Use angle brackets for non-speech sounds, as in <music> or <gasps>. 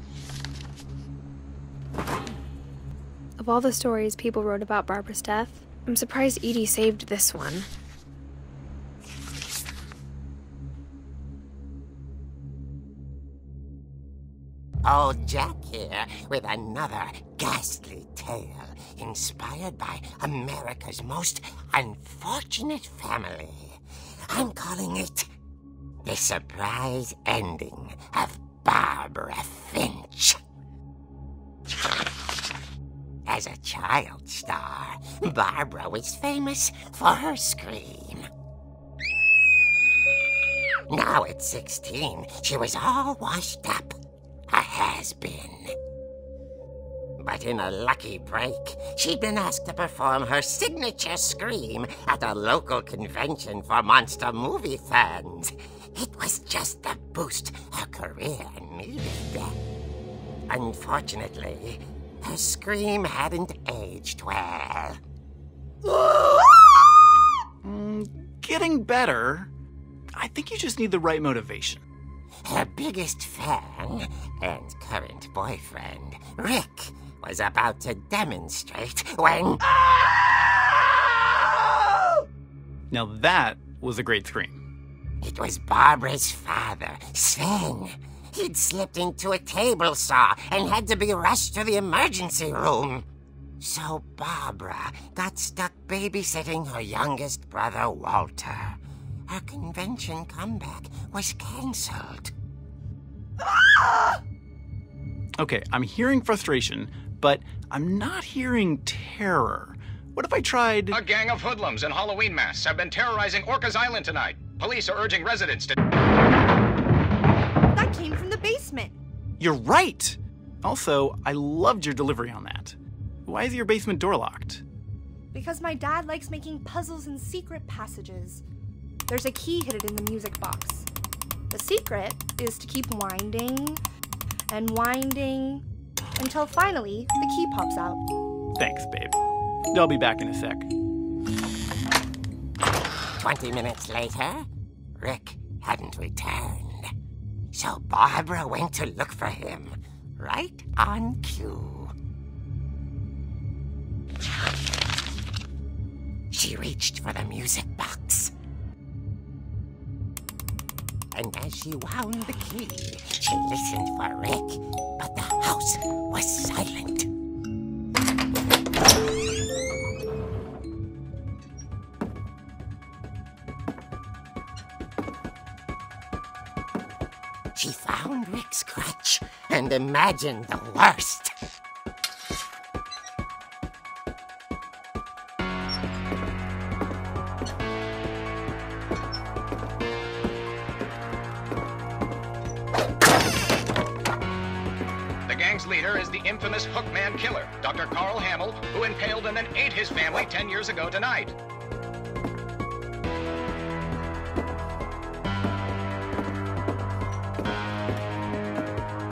Of all the stories people wrote about Barbara's death, I'm surprised Edie saved this one. Old Jack here with another ghastly tale inspired by America's most unfortunate family. I'm calling it The Surprise Ending of Barbara Finch. As a child star, Barbara was famous for her scream. Now at 16, she was all washed up. A has-been. But in a lucky break, she'd been asked to perform her signature scream at a local convention for monster movie fans. It was just the boost her career needed. Unfortunately, her scream hadn't aged well. Mm, getting better. I think you just need the right motivation. Her biggest fan and current boyfriend, Rick, was about to demonstrate when. Now that was a great scream. It was Barbara's father, Sven. He'd slipped into a table saw and had to be rushed to the emergency room. So Barbara got stuck babysitting her youngest brother, Walter. Her convention comeback was cancelled. <gasps> Okay, I'm hearing frustration, but I'm not hearing terror. What if I tried. A gang of hoodlums in Halloween masks have been terrorizing Orcas Island tonight. Police are urging residents to. That came from the basement. You're right! Also, I loved your delivery on that. Why is your basement door locked? Because my dad likes making puzzles and secret passages. There's a key hidden in the music box. The secret is to keep winding and winding until finally the key pops out. Thanks, babe. I'll be back in a sec. Twenty minutes later, Rick hadn't returned. So Barbara went to look for him, right on cue. She reached for the music box. And as she wound the key, she listened for Rick, but the house was silent. She found Rick's crutch and imagined the worst. The gang's leader is the infamous Hookman Killer, Dr. Carl Hamill, who impaled and then ate his family 10 years ago tonight.